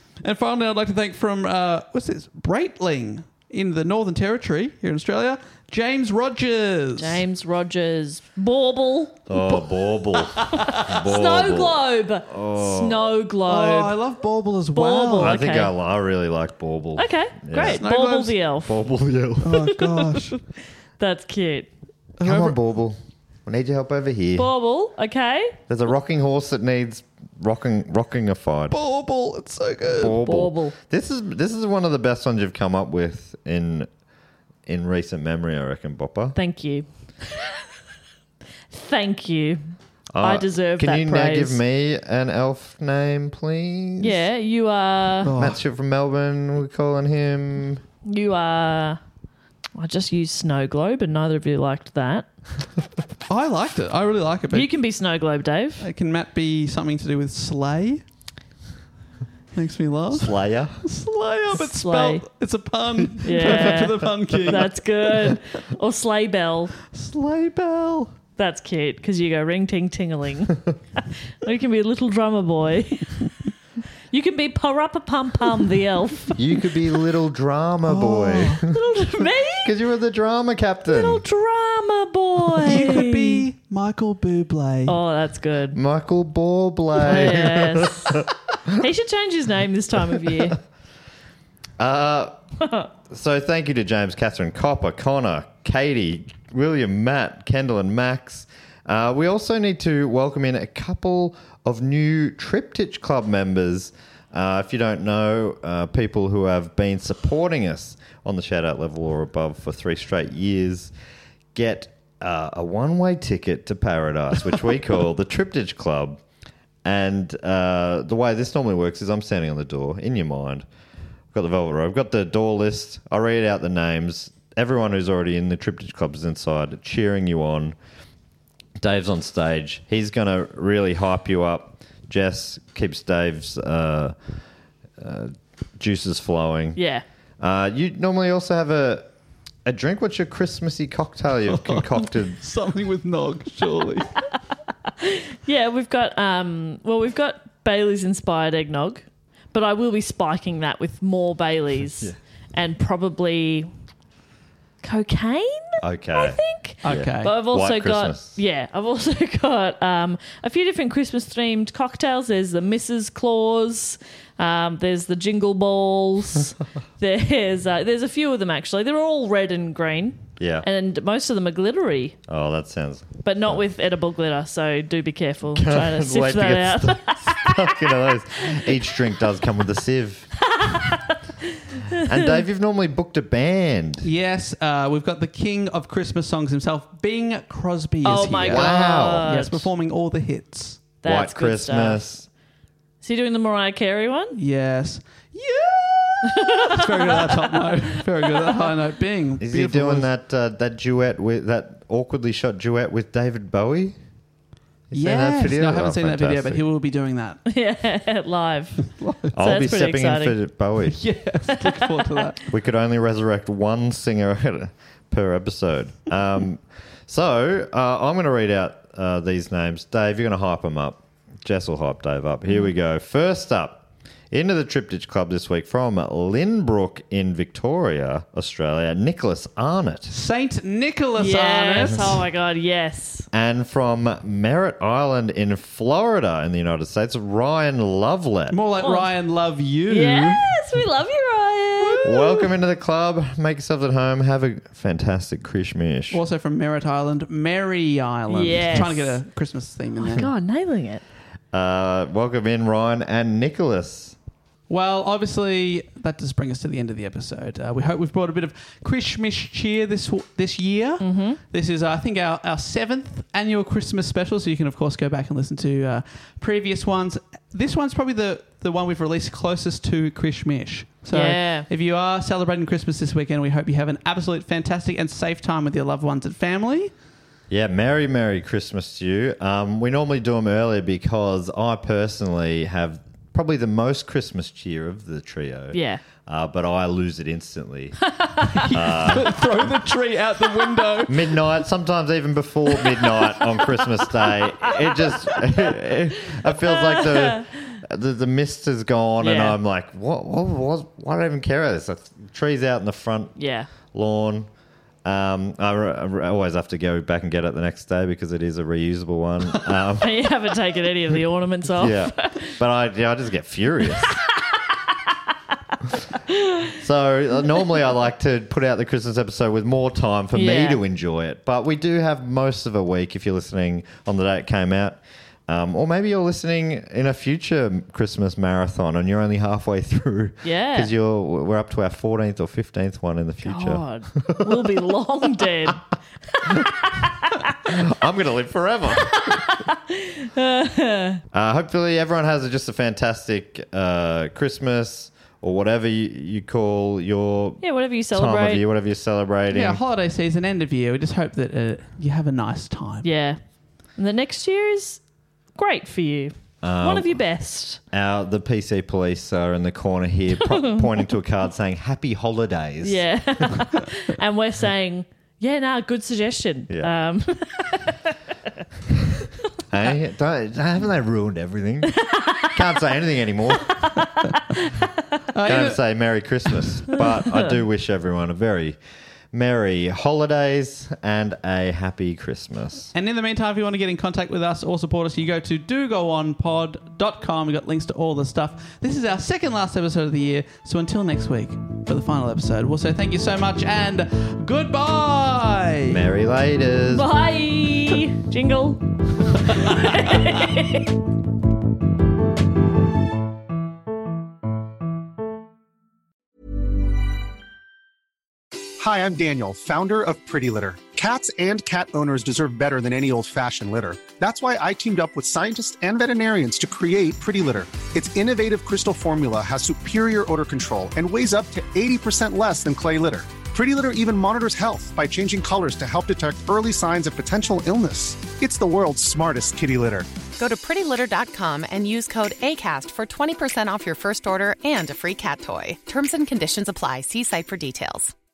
And finally, I'd like to thank from uh, what's this Breitling in the Northern Territory here in Australia, James Rogers. James Rogers, Bauble, Oh, bauble. Snow Bauble. Globe, Snow Oh, I Globe. love Bauble as Bauble. well. I think Okay. I, I really like bauble. okay, Yeah. great. Snow Bauble Globes. the elf. Bauble, yeah. Oh gosh, That's cute. Come on, bauble. We need your help over here. Bauble. Okay. There's a rocking horse that needs rocking rocking a fight. Bauble, it's so good. Bauble. Bauble. This is this is one of the best ones you've come up with in in recent memory, I reckon, Bopper. Thank you. Thank you. I Uh, deserve Can that you now praise. give me an elf name, please? Oh. yeah, you are. Matt Stewart from Melbourne. We're calling him. You are. I just used Snow Globe, and neither of you liked that. I liked it. I really like it. But You can be Snow Globe, Dave. uh, can Matt be something to do with sleigh? Makes me laugh. Slayer. Slayer, but Sleigh. spelled, it's a pun. Yeah. Perfect for the pun king. That's good. or Sleigh Bell. sleigh bell. That's cute because you go ring ting tingling. or you can be a little drummer boy. you can be Parappa Pum Pum the elf. you could be little drama boy little, me? because you were the drama captain. Oh. Little drama boy. You could be Michael Bublé. Oh, that's good. Michael Borbley. Yes. He should change his name this time of year. Uh, so thank you to James, Catherine, Copper, Connor, Katie, William, Matt, Kendall, and Max. Uh, we also need to welcome in a couple of new Triptych Club members. Uh, if you don't know, uh, people who have been supporting us on the shout out level or above for three straight years get uh, a one way ticket to paradise, which we call the Triptych Club. And uh, the way this normally works is I'm standing on the door in your mind. I've got the velvet rope. I've got the door list. I read out the names. Everyone who's already in the Triptych Club is inside, cheering you on. Dave's on stage. He's going to really hype you up. Jess keeps Dave's uh, uh, juices flowing. Yeah. Uh, you normally also have a a drink. What's your Christmassy cocktail you've concocted? Something with nog, surely. Yeah, we've got um well we've got Bailey's inspired eggnog, but I will be spiking that with more Bailey's and probably cocaine. Okay. I think. Okay. But I've also White got Christmas. yeah, I've also got um, a few different Christmas themed cocktails. There's the Mrs. Claus. Um, there's the Jingle Balls. there's uh, there's a few of them actually. They're all red and green. Yeah. And most of them are glittery, oh, that sounds but not with edible glitter. So do be careful trying to sift Wait to that get out. stuck into those. Each drink does come with a sieve. and Dave, you've normally booked a band. yes, uh, we've got the king of Christmas songs himself, Bing Crosby. is Oh my here. God. Yes, performing all the hits. That's White good stuff. Christmas. Is he doing the Mariah Carey one? Yes. Yeah. it's very good at that top note. Very good at that high note. Bing. Is Beautiful he doing voice. that uh, that duet with that awkwardly shot duet with David Bowie? You seen that Yes. video? No, I haven't Oh, seen that video, but fantastic. he will be doing that. yeah, live. I'll that's pretty be stepping in exciting. for Bowie. yes. Look forward to that. We could only resurrect one singer at a- per episode. Um, so uh, I'm going to read out uh, these names. Dave, you're going to hype them up. Jess will hype Dave up. Here we go. First up, into the Triptych Club this week from Lynbrook in Victoria, Australia, Nicholas Arnott. Saint Nicholas Yes. Arnott. Oh my God. Yes. And from Merritt Island in Florida, in the United States, Ryan Lovelet. More Oh. like Ryan Love You. Yes. We love you, Ryan. Welcome into the club. Make yourself at home. Have a fantastic Krishmish. Also from Merritt Island, Merry Island. Yes. Trying to get a Christmas theme in there. Oh God, nailing it. Uh, welcome in, Ryan and Nicholas. Well, obviously, that does bring us to the end of the episode. Uh, we hope we've brought a bit of Christmas cheer this w- this year. Mm-hmm. This is, uh, I think, our, our seventh annual Christmas special. So you can, of course, go back and listen to uh, previous ones. This one's probably the, the one we've released closest to Christmas. So Yeah. if you are celebrating Christmas this weekend, we hope you have an absolute fantastic and safe time with your loved ones and family. Yeah, Merry Merry Christmas to you. Um, we normally do them earlier because I personally have probably the most Christmas cheer of the trio. Yeah. Uh, but I lose it instantly. Uh, Throw the tree out the window. midnight, sometimes even before midnight on Christmas Day. It just, it, feels like the, the the mist is gone, and Yeah. I'm like, what, what was? Why do I even care about this? The trees out in the front Yeah. lawn. Um, I, re- I re- always have to go back and get it the next day because it is a reusable one. Um, You haven't taken any of the ornaments off. yeah, but I, yeah, I just get furious. so uh, normally I like to put out the Christmas episode with more time for Yeah. me to enjoy it, but we do have most of a week if you're listening on the day it came out. Um, or maybe you're listening in a future Christmas marathon and you're only halfway through. Yeah. Because you're we're up to our 14th or 15th one in the future. God, we'll be long dead. I'm going to live forever. uh, hopefully, everyone has just a fantastic uh, Christmas or whatever you, you call your Yeah, whatever you time of celebrate. year, whatever you're celebrating. Yeah, holiday season, end of year. We just hope that uh, you have a nice time. Yeah. And the next year is great for you. Um, One of your best. Our, the PC police are in the corner here, pro- pointing to a card saying "Happy Holidays." Yeah. and we're saying, yeah, no, good suggestion. Yeah. Um, Eh? Don't- haven't they ruined everything? Can't say anything anymore. Uh, Don't say Merry Christmas, but I do wish everyone a very merry holidays and a happy Christmas. And in the meantime, if you want to get in contact with us or support us, you go to dogoonpod.com. We've got links to all the stuff. This is our second last episode of the year. So until next week for the final episode, we'll say thank you so much and goodbye. Merry laters. Bye. Jingle. Hi, I'm Daniel, founder of Pretty Litter. Cats and cat owners deserve better than any old fashioned litter. That's why I teamed up with scientists and veterinarians to create Pretty Litter. Its innovative crystal formula has superior odor control and weighs up to 80% less than clay litter. Pretty Litter even monitors health by changing colors to help detect early signs of potential illness. It's the world's smartest kitty litter. Go to prettylitter.com and use code ACAST for 20% off your first order and a free cat toy. Terms and conditions apply. See site for details.